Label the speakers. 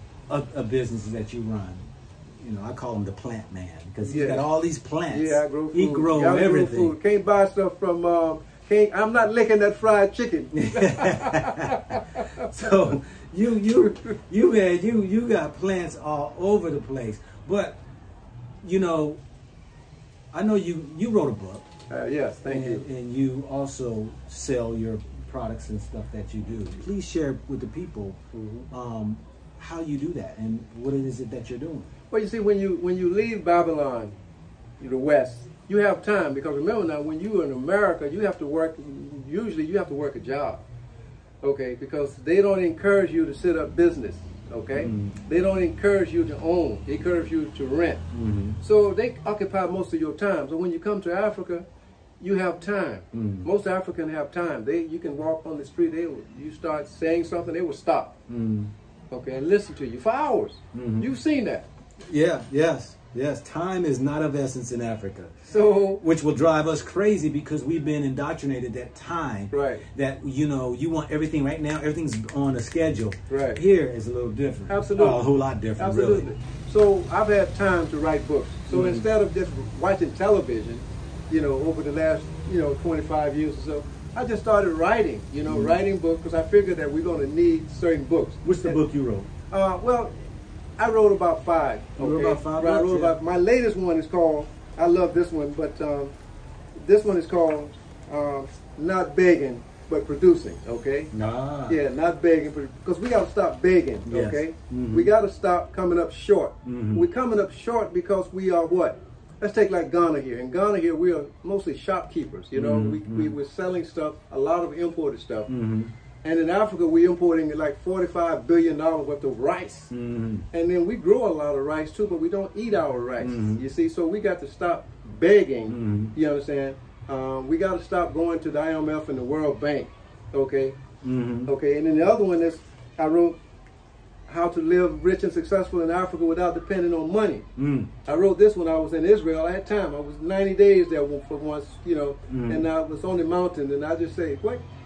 Speaker 1: a, a business that you run. You know, I call him the plant man because he's
Speaker 2: Yeah.
Speaker 1: got all these plants.
Speaker 2: Yeah, I grow food.
Speaker 1: He grows
Speaker 2: Yeah,
Speaker 1: everything.
Speaker 2: food. Can't buy stuff from. Um, can't. I'm not licking that fried chicken.
Speaker 1: so you you you man you you got plants all over the place. But you know, I know you you wrote a book.
Speaker 2: Uh, yes, thank
Speaker 1: and,
Speaker 2: you.
Speaker 1: And you also sell your products and stuff that you do. Please share with the people
Speaker 2: Mhm.
Speaker 1: um, how you do that and what it is it that you're doing.
Speaker 2: Well, you see, when you when you leave Babylon, the West, you have time because remember now, when you are in America, you have to work. Usually, you have to work a job, okay? Because they don't encourage you to set up business, okay?
Speaker 1: Mhm.
Speaker 2: They don't encourage you to own. They encourage you to rent.
Speaker 1: Mm-hmm.
Speaker 2: So they occupy most of your time. So when you come to Africa, you have time.
Speaker 1: Mhm.
Speaker 2: Most Africans have time. They you can walk on the street. They will, you start saying something, they will stop,
Speaker 1: Mm-hmm.
Speaker 2: okay, and listen to you for hours.
Speaker 1: Mhm.
Speaker 2: You've seen that.
Speaker 1: Yeah, yes, yes. Time is not of essence in Africa,
Speaker 2: So
Speaker 1: which will drive us crazy because we've been indoctrinated that time.
Speaker 2: Right.
Speaker 1: That you know you want everything right now. Everything's on a schedule.
Speaker 2: Right.
Speaker 1: Here is a little different.
Speaker 2: Absolutely.
Speaker 1: Oh, a whole lot different.
Speaker 2: Absolutely.
Speaker 1: Really.
Speaker 2: So I've had time to write books. So
Speaker 1: Mhm.
Speaker 2: instead of just watching television, you know, over the last, you know, 25 years or so, I just started writing, you know,
Speaker 1: Mhm.
Speaker 2: writing books because I figured that we're going to need certain books.
Speaker 1: What's the
Speaker 2: And-
Speaker 1: book you wrote?
Speaker 2: Uh, well, I wrote about five.
Speaker 1: You wrote about five
Speaker 2: Right, I wrote
Speaker 1: yeah.
Speaker 2: about, my latest one is called, I love this one, but um, this one is called um, Not Begging, but Producing, okay?
Speaker 1: Ah.
Speaker 2: Yeah, not begging, because we got to stop begging,
Speaker 1: Yes.
Speaker 2: okay?
Speaker 1: Mhm.
Speaker 2: We got to stop coming up short.
Speaker 1: Mhm.
Speaker 2: We're coming up short because we are what? Let's take like Ghana here. In Ghana here, we are mostly shopkeepers, you know?
Speaker 1: Mhm,
Speaker 2: We, we,
Speaker 1: mhm.
Speaker 2: we're selling stuff, a lot of imported stuff.
Speaker 1: Mm-hmm.
Speaker 2: And in Africa, we're importing like $45 billion worth of rice.
Speaker 1: Mm-hmm.
Speaker 2: And then we grow a lot of rice too, but we don't eat our rice.
Speaker 1: Mhm.
Speaker 2: You see, so we got to stop begging.
Speaker 1: Mhm.
Speaker 2: You understand? Um, we got to stop going to the IMF and the World Bank. Okay,
Speaker 1: Mm-hmm.
Speaker 2: okay. And then the other one is I wrote how to live rich and successful in Africa without depending on money.
Speaker 1: Mm.
Speaker 2: I wrote this when I was in Israel at time. I was 90 days there for once, you know,
Speaker 1: Mhm.
Speaker 2: and I was on the mountain, and I just say, what